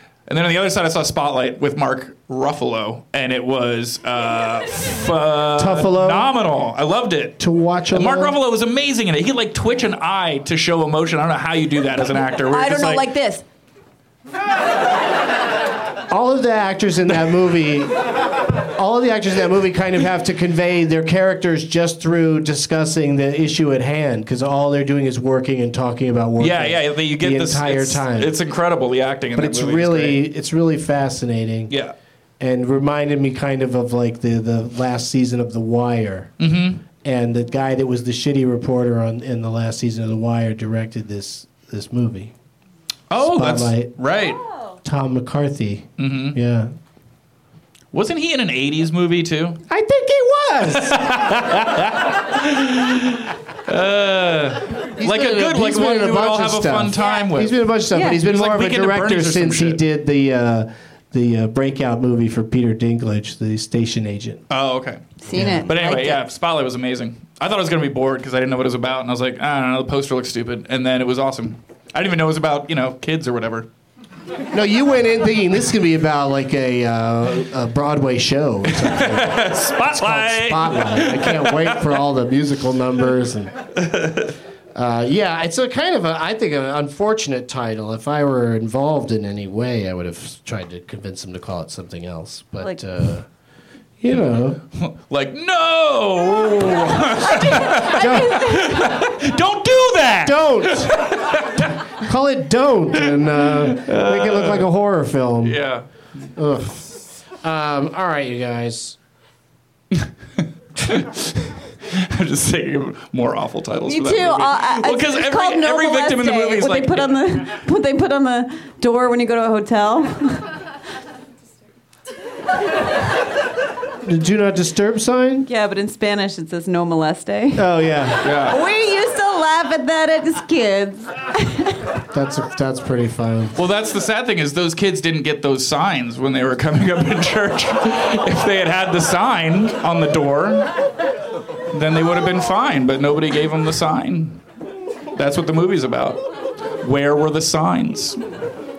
And then on the other side, I saw Spotlight with Mark Ruffalo, and it was uh, Tuffalo? phenomenal. I loved it. To watch And Mark alone? Ruffalo was amazing in it. He could like twitch an eye to show emotion. I don't know how you do that as an actor. We're I don't just know, like, this. all of the actors in that movie all of the actors in that movie kind of have to convey their characters just through discussing the issue at hand because all they're doing is working and talking about work Yeah, yeah. You get the this entire it's, time It's incredible the acting. In but that it's movie is really great. it's really fascinating yeah. and reminded me kind of of like the, the last season of The Wire. Mm-hmm. And the guy that was the shitty reporter on in the last season of The Wire directed this this movie. Oh, that's Spotlight. right. Tom McCarthy. Mm-hmm. Yeah. Wasn't he in an '80s movie too? I think he was. like been a in a- good, he's like been one in a we would bunch all of have a stuff. fun time with. He's been in a bunch of stuff, Yeah. but he's been He's like more of a Weekend at director Bernie's or some since he shit. did the uh, the uh, breakout movie for Peter Dinklage, the station agent. oh, okay. Seen it. But anyway, Liked it. yeah, Spotlight was amazing. I thought I was going to be bored because I didn't know what it was about, and I was like, I don't know, the poster looks stupid, and then it was awesome. I didn't even know it was about you know kids or whatever. No, you went in thinking this could be about like a, uh, a Broadway show. or something. Spotlight. Spotlight. I can't wait for all the musical numbers and. Uh, yeah, it's a kind of a, I think, an unfortunate title. If I were involved in any way, I would have tried to convince him to call it something else. But, Like- uh, you know. like no, don't do that. Don't. Call it "Don't" and uh, make it look like a horror film. Yeah. Ugh. Um, all right, you guys. I'm just thinking of more awful titles. Me for too. that movie. Uh, I- well, it's because it's every, called No every victim in the Molest movie is Day, what like they put on the what they put on the door when you go to a hotel. Do not disturb sign. yeah, but in Spanish it says No Moleste. Oh yeah, Yeah. We used to laugh at that as kids. that's that's pretty fun. Well, that's the sad thing is those kids didn't get those signs when they were coming up in church. if they had had the sign on the door, then they would have been fine. But nobody gave them the sign. That's what the movie's about. Where were the signs?